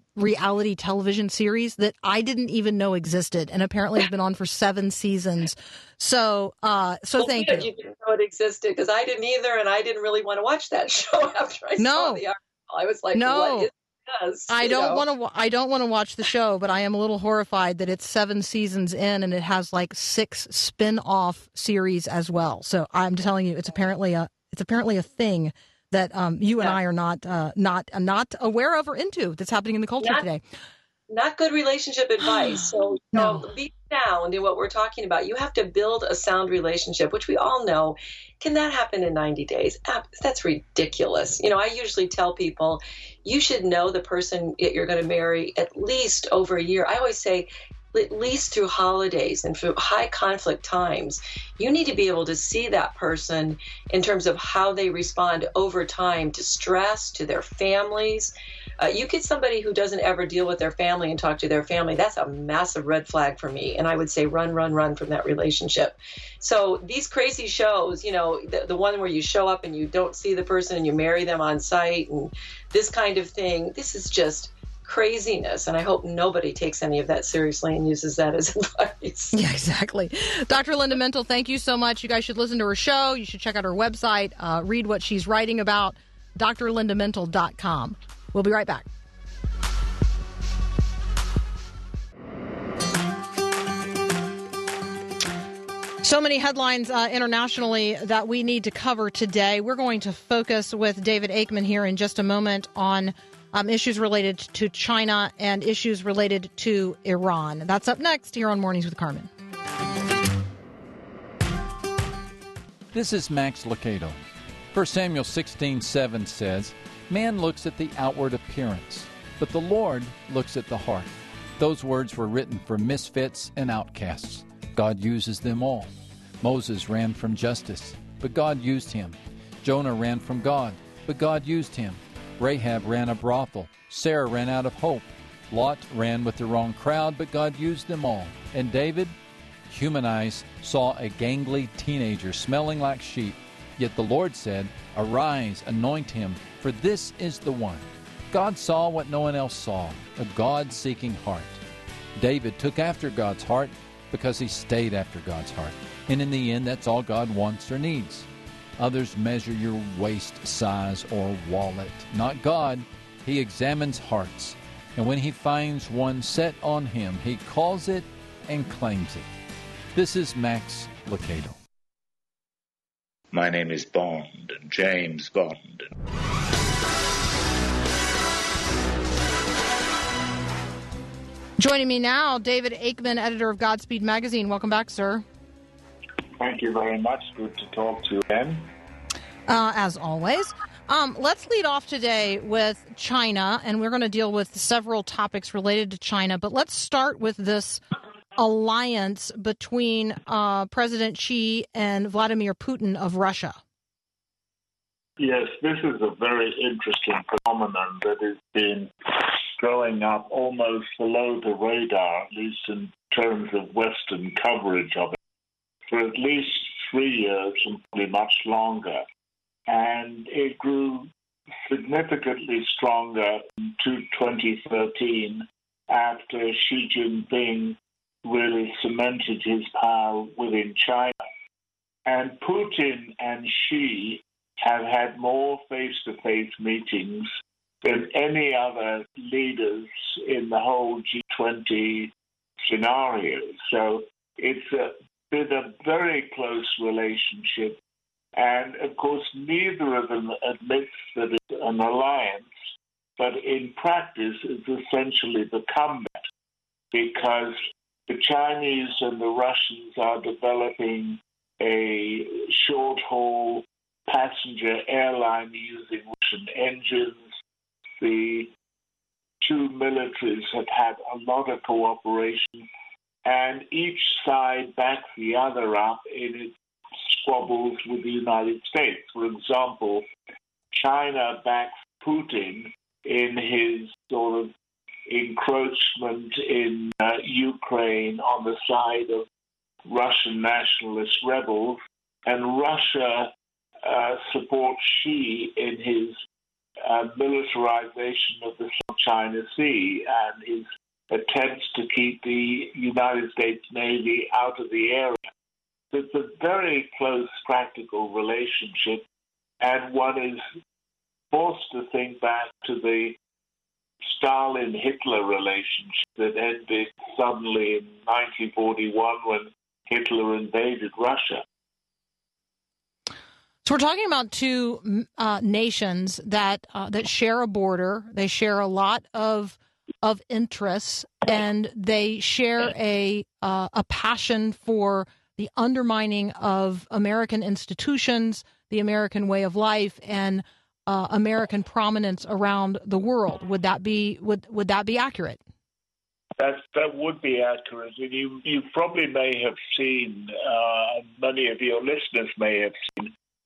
reality television series that I didn't even know existed, and apparently has been on for seven seasons. So, uh, so Well, thank good. you. You didn't know it existed because I didn't either, and I didn't really want to watch that show after I No. saw the article. I was like, No. what is this? I don't want to. I don't want to watch the show, but I am a little horrified that it's seven seasons in and it has like six spin-off series as well. So I'm telling you, it's apparently a it's apparently a thing that um, you and Yeah. I are not uh, not not aware of or into that's happening in the culture Not- today. not good relationship advice. So, you know, No. be sound in what we're talking about. You have to build a sound relationship, which we all know. Can that happen in 90 days? That's ridiculous. You know, I usually tell people you should know the person that you're going to marry at least over a year. I always say, at least through holidays and through high conflict times, you need to be able to see that person in terms of how they respond over time to stress, to their families. Uh, you get somebody who doesn't ever deal with their family and talk to their family, that's a massive red flag for me. And I would say run, run, run from that relationship. So these crazy shows, you know, the, the one where you show up and you don't see the person and you marry them on site and this kind of thing, this is just craziness. And I hope nobody takes any of that seriously and uses that as advice. Yeah, exactly. Dr. Linda Mintle, thank you so much. You guys should listen to her show. You should check out her website, uh, read what she's writing about, drlindamintle.com. We'll be right back. So many headlines uh, internationally that we need to cover today. We're going to focus with David Aikman here in just a moment on um, issues related to China and issues related to Iran. That's up next here on Mornings with Carmen. This is Max Lucado. 1 Samuel 16:7 says, "Man looks at the outward appearance, but the Lord looks at the heart." Those words were written for misfits and outcasts. God uses them all. Moses ran from justice, but God used him. Jonah ran from God, but God used him. Rahab ran a brothel. Sarah ran out of hope. Lot ran with the wrong crowd, but God used them all. And David, human eyes saw a gangly teenager smelling like sheep. Yet the Lord said, Arise, anoint him, for this is the one. God saw what no one else saw a God seeking heart. David took after God's heart because he stayed after God's heart. And in the end, that's all God wants or needs. Others measure your waist size or wallet. Not God. He examines hearts. And when he finds one set on him, he calls it and claims it. This is Max Lucado. My name is Bond, James Bond. Joining me now, David Aikman, editor of Godspeed Magazine. Welcome back, sir. Thank you very much. Good to talk to you again. uh, as always. Um, let's lead off today with China, and we're going to deal with several topics related to China. But let's start with this alliance between uh, President Xi and Vladimir Putin of Russia. Yes, this is a very interesting phenomenon that has been growing up almost below the radar, at least in terms of Western coverage of it, for at least three years and probably much longer. And it grew significantly stronger to 2013 after Xi Jinping really cemented his power within China. And Putin and Xi have had more face to face meetings than any other leaders in the whole G20 scenario. So it's a, been a very close relationship. And of course, neither of them admits that it's an alliance, but in practice, it's essentially become that because the Chinese and the Russians are developing a short haul passenger airline using Russian engines. The two militaries have had a lot of cooperation, and each side backs the other up in its squabbles with the United States. For example, China backs Putin in his sort of encroachment in uh, Ukraine on the side of Russian nationalist rebels, and Russia uh, supports Xi in his uh, militarization of the South China Sea and his attempts to keep the United States Navy out of the area. It's a very close practical relationship, and one is forced to think back to the Stalin Hitler relationship that ended suddenly in 1941 when Hitler invaded Russia. So we're talking about two uh, nations that uh, that share a border. They share a lot of of interests, and they share a uh, a passion for the undermining of American institutions, the American way of life, and uh, American prominence around the world. Would that be would would that be accurate? That that would be accurate, and you you probably may have seen. Uh, many of your listeners may have seen